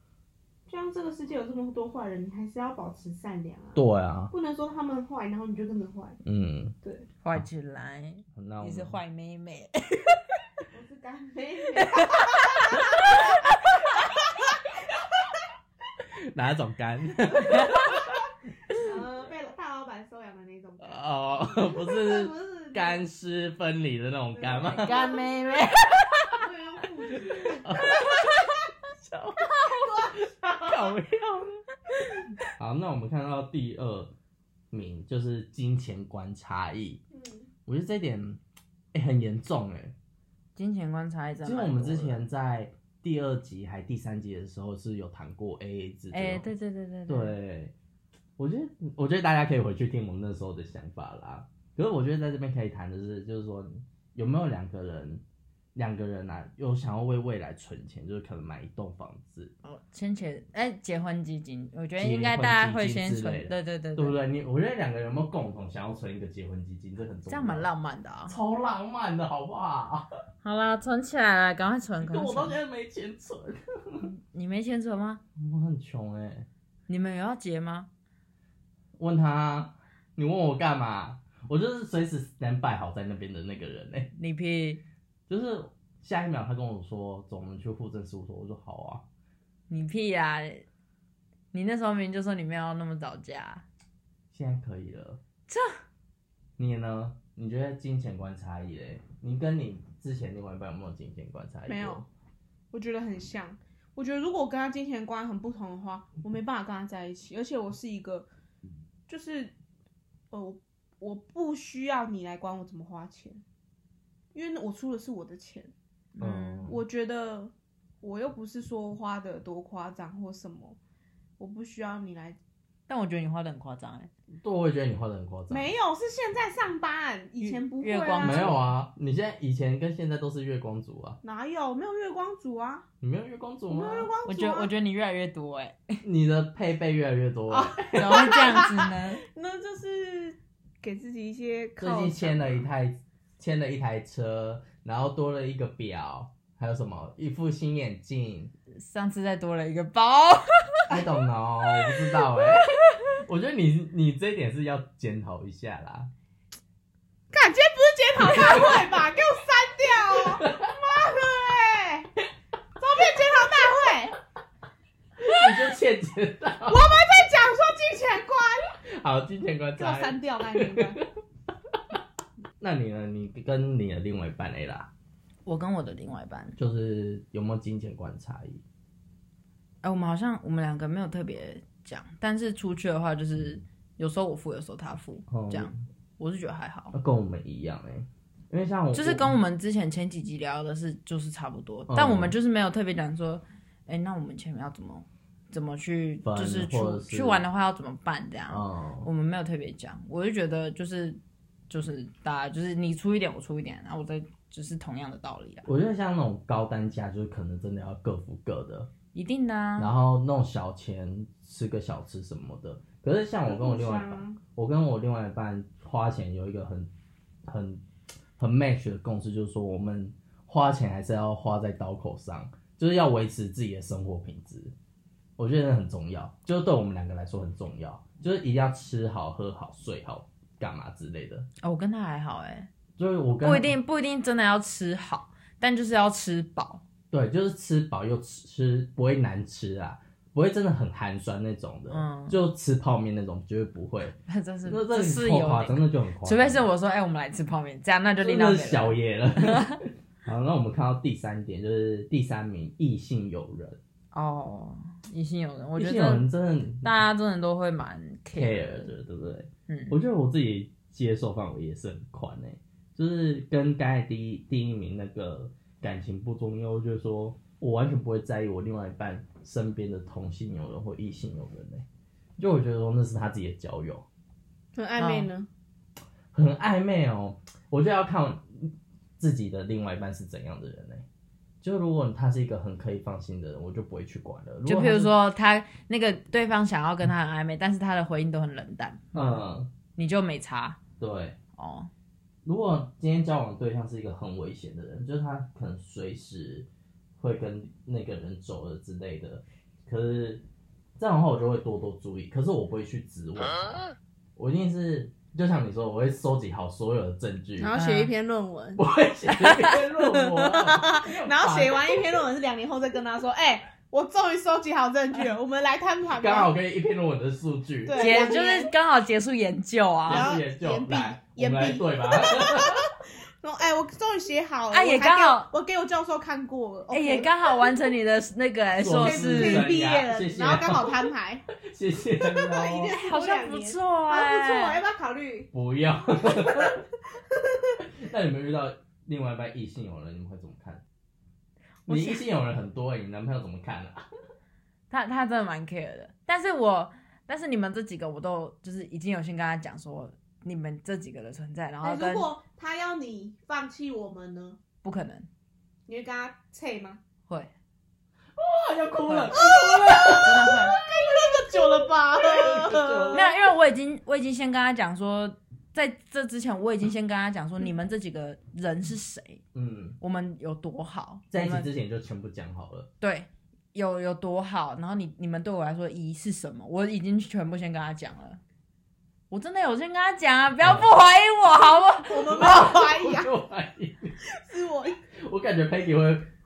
就像这个世界有这么多坏人，你还是要保持善良啊，对啊，不能说他们坏，然后你就跟着坏。嗯，对， 坏起来，那我你是们坏妹妹，我是干妹妹。哪种干？ 呃，被大老板收养的那种干，哦，不是是不是干湿分离的那种 干吗？干妹妹，啊不能用父职，搞笑。好，那我们看到第二名就是金钱观差异，嗯，我觉得这一点、欸、很严重哎、金钱观差异真其实的蛮我多的。们之前在第二集还第三集的时候是有谈过 AA 制这种，哎，对对对对，对，我觉得我觉得大家可以回去听我们那时候的想法啦。可是我觉得在这边可以谈的是，就是说有没有两个人，两个人啊，有想要为未来存钱，就是可能买一栋房子，哦，先且哎，结婚基金，我觉得结应该婚大家基会金先之存类，对的对对对不对？你我觉得两个人有没有共同想要存一个结婚基金，这很重要。这样蛮浪漫的啊。超浪漫的好不好？ 好啦，存起来了，赶快存，可赶快我到现存。在没钱存，你没钱存吗？我很穷哎、你们有要结吗？问他，你问我干嘛？我就是随时 stand by 好在那边的那个人哎、你屁，就是下一秒他跟我说走，我们去户政事务所，我说好啊。你屁啊！你那时候明明就说你没有要那么早啊嫁，现在可以了。这你呢？你觉得金钱观差异嘞？你跟你之前另外一半有没有金钱观差异？没有。我觉得很像。我觉得如果我跟他金钱观很不同的话，我没办法跟他在一起。而且我是一个，嗯就是，呃，我我不需要你来管我怎么花钱，因为我出的是我的钱。嗯，我觉得我又不是说花的多夸张或什么，我不需要你来。但我觉得你花的很夸张哎。对，我也觉得你花的很夸张。没有，是现在上班，以前不会月光啊。族没有啊，你现在以前跟现在都是月光族啊，哪有没有月光族啊？你没有月光族我没吗有？月光族、啊。我觉得我觉得你越来越多哎， 你的配备越来越多哦了，怎么会这样子呢？ 那就是给自己一些最靠近签了墙一台签了一台车，然后多了一个表，还有什么一副新眼镜。上次再多了一个包， I don't know，我不知道哎、我觉得你你这一点是要检讨一下啦。干，今天不是检讨大会吧？给我删掉哦！妈的哎，怎么变检讨大会？你就欠检讨。 我们在讲说金钱观，好，金钱观给我差异。删掉那一段。那你呢？你跟你的另外一半 A 啦，我跟我的另外一半，就是有没有金钱观差异？哎，我们好像我们两个没有特别讲，但是出去的话就是有时候我付，有时候他付哦，这样，我是觉得还好。那跟我们一样哎、因为像我就是跟我们之前前几集聊的是就是差不多，嗯但我们就是没有特别讲说，哎、那我们前面要怎么怎么去，分就是去或者是去玩的话要怎么办这样，嗯，我们没有特别讲。我就觉得就是就是大家就是你出一点我出一点，然后我再就是同样的道理啦，我觉得像那种高单价，就是可能真的要各付各的，一定的、啊。然后弄小钱吃个小吃什么的。可是像我跟我另外一半，我跟我另外一半花钱有一个很很很 match 的共识，就是说我们花钱还是要花在刀口上，就是要维持自己的生活品质。我觉得很重要，就是对我们两个来说很重要，就是一定要吃好、喝好、睡好、干嘛之类的。哦，我跟他还好哎、就是我跟不一定不一定真的要吃好，但就是要吃饱。对，就是吃饱又吃吃，不会难吃啊，不会真的很寒酸那种的，嗯 就吃泡面那种绝对不会。这是那这这是很夸有张，点，那就很夸张。除非是我说，哎、我们来吃泡面，这样那就另真当的别是小论。爷 了。好，那我们看到第三点就是第三名异性友人，哦，异性友人，我异觉性友得人真的大家真的都会蛮 care care 的。的，对不对？嗯，我觉得我自己接受范围也是很宽诶、就是跟刚才第一第一名那个感情不重要，就是说我完全不会在意我另外一半身边的同性友人或异性友人诶、欸就我觉得说那是他自己的交友，很暧昧呢，很暧昧哦、我就要看自己的另外一半是怎样的人诶、就如果他是一个很可以放心的人，我就不会去管了。就果譬他如是，说他那个对方想要跟他很暧昧，但是他的回应都很冷淡，嗯，你就没差对，哦。如果今天交往的对象是一个很危险的人，就是他可能随时会跟那个人走了之类的，可是这样的话我就会多多注意，可是我不会去质问他，我一定是就像你说，我会收集好所有的证据，然后写一篇论文，我会写一篇论文，啊 然后写完一篇论文是两年后再跟他说，哎、我终于收集好证据了，我们来摊牌 吧。刚好给你一篇论文的数据，对结我就是刚好结束研究然啊，后也是研言究必来，我言们来必对吧？ 说，哎、我终于写好了，啊我也还刚给好我给我教授看过了，哎、 OK 也刚好完成你的那个哎硕硕可以士士可生涯以毕业了谢，谢然后刚好摊牌，谢谢一哦定，是哎好多两像不年，错好像不错，哎、要不要考虑？不要。 那你们遇到另外一半异性友人，你们会怎么看？我你想异性友人很多、欸，你男朋友怎么看啊？他他真的蛮 care 的，但是我但是你们这几个我都就是已经有先跟他讲说你们这几个的存在，然哎后跟如果他要你放弃我们呢，不可能你会跟他脆吗？会啊，要哭真了，的会。久了吧？没有，因为我已经我已经先跟他讲说，在这之前我已经先跟他讲说，你们这几个人是谁， 嗯，我们有多好，在我一起们之前就全部讲好了，对有有多好，然后你你们对我来说一是什么，我已经全部先跟他讲了。我真的有先跟他讲啊，不要不怀疑我，好不？我们没有怀疑我啊，就怀疑，是我 我感觉 Peggy 会